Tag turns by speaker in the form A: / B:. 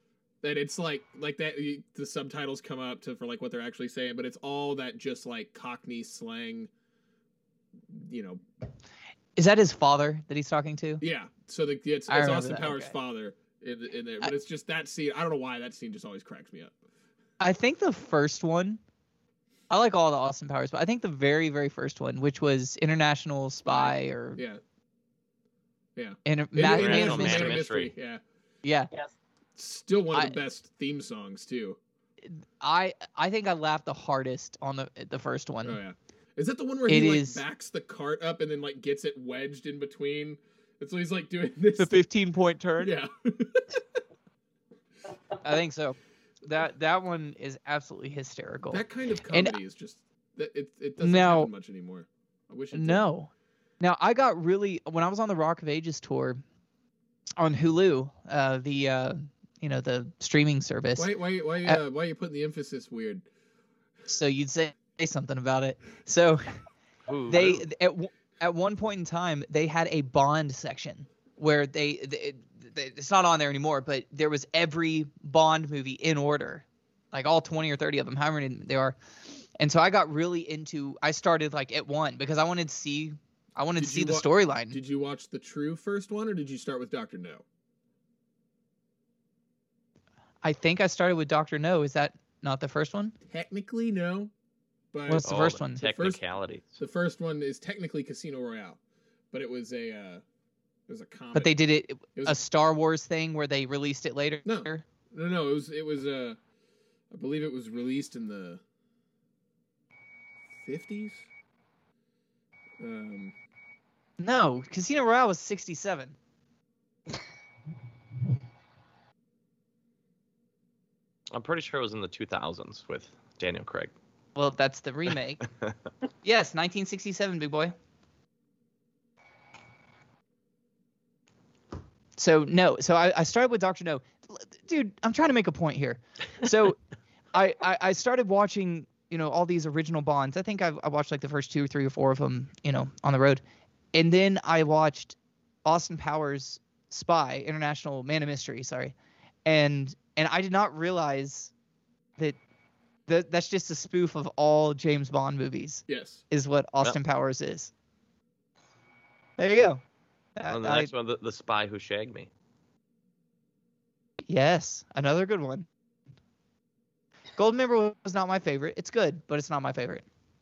A: And it's like like that. you- The subtitles come up to for like what they're actually saying, but it's all that just like Cockney slang. You know,
B: Is that his father that he's talking to?
A: yeah. So the it's,
B: I
A: it's
B: remember
A: Austin
B: that,
A: Powers'
B: okay.
A: father in, the, in there, but it's just that scene. I don't know why that scene just always cracks me up.
B: I think the first one. I like all the Austin Powers, but I think the very, very first one, which was International Spy or
A: Yeah.
B: Inter-
A: Yeah,
B: Ma-
A: yeah, yeah,
B: Man-
C: International Man
A: Man
C: of
A: of
C: Mystery.
A: Mystery, Yeah,
B: yeah,
D: Yes.
A: still one of the best theme songs too.
B: I I think I laughed the hardest on the the first one.
A: Oh yeah, Oh, is that the one where
B: It
A: he
B: is-
A: like backs the cart up and then like gets it wedged in between? And so he's like doing this.
B: The 15 point turn.
A: yeah.
B: I think so. That that one is absolutely hysterical.
A: That kind of
B: Oh. And-
A: comedy is just that it it doesn't
B: Now-
A: happen much anymore. I wish it did.
B: No. Now I got really when I was on the Rock of Ages tour on Hulu, uh, the uh, you know the streaming service.
A: Why why why
B: Uh,
A: uh, why are you putting the emphasis weird?
B: So you'd say, say something about it. So
C: Ooh.
B: they at w- at one point in time they had a Bond section where they, they, they it's not on there anymore, but there was every Bond movie in order, like all twenty or thirty of them, however many they are. And so I got really into. I started like at one because I wanted to see. I wanted
A: Did
B: to see
A: you
B: the
A: wa-
B: storyline.
A: Did you watch the true first one or did you start with Doctor No?
B: I think I started with Doctor No. Is that not the first one?
A: Technically no, but
B: What's the
C: All
B: first one? The
A: first-
C: Technicalities.
A: the first one is technically Casino Royale, but it was a uh, it was a comedy.
B: But they did it
A: It was-
B: a Star Wars thing where they released it later.
A: No. No, no, it was it was uh I believe it was released in the 50s. Um
B: No, Casino Royale was sixty-seven.
C: I'm pretty sure it was in the 2000s with Daniel Craig.
B: Well, that's the remake. yes, nineteen sixty-seven, big boy. So no, so I, I started with Doctor No, L- dude. I'm trying to make a point here. So, I, I I started watching you know all these original Bonds. I think I, I watched like the first two or three or four of them, you know, on the road, and then I watched Austin Powers Spy International Man of Mystery. Sorry, and and I did not realize that that that's just a spoof of all James Bond movies.
A: yes.
B: Is what Austin Powers is. There you go. Uh, I-
C: and the
B: I-
C: next one, the, the Spy Who Shagged Me.
B: Yes, another good one. Goldmember was not my favorite. It's good, but it's not my favorite.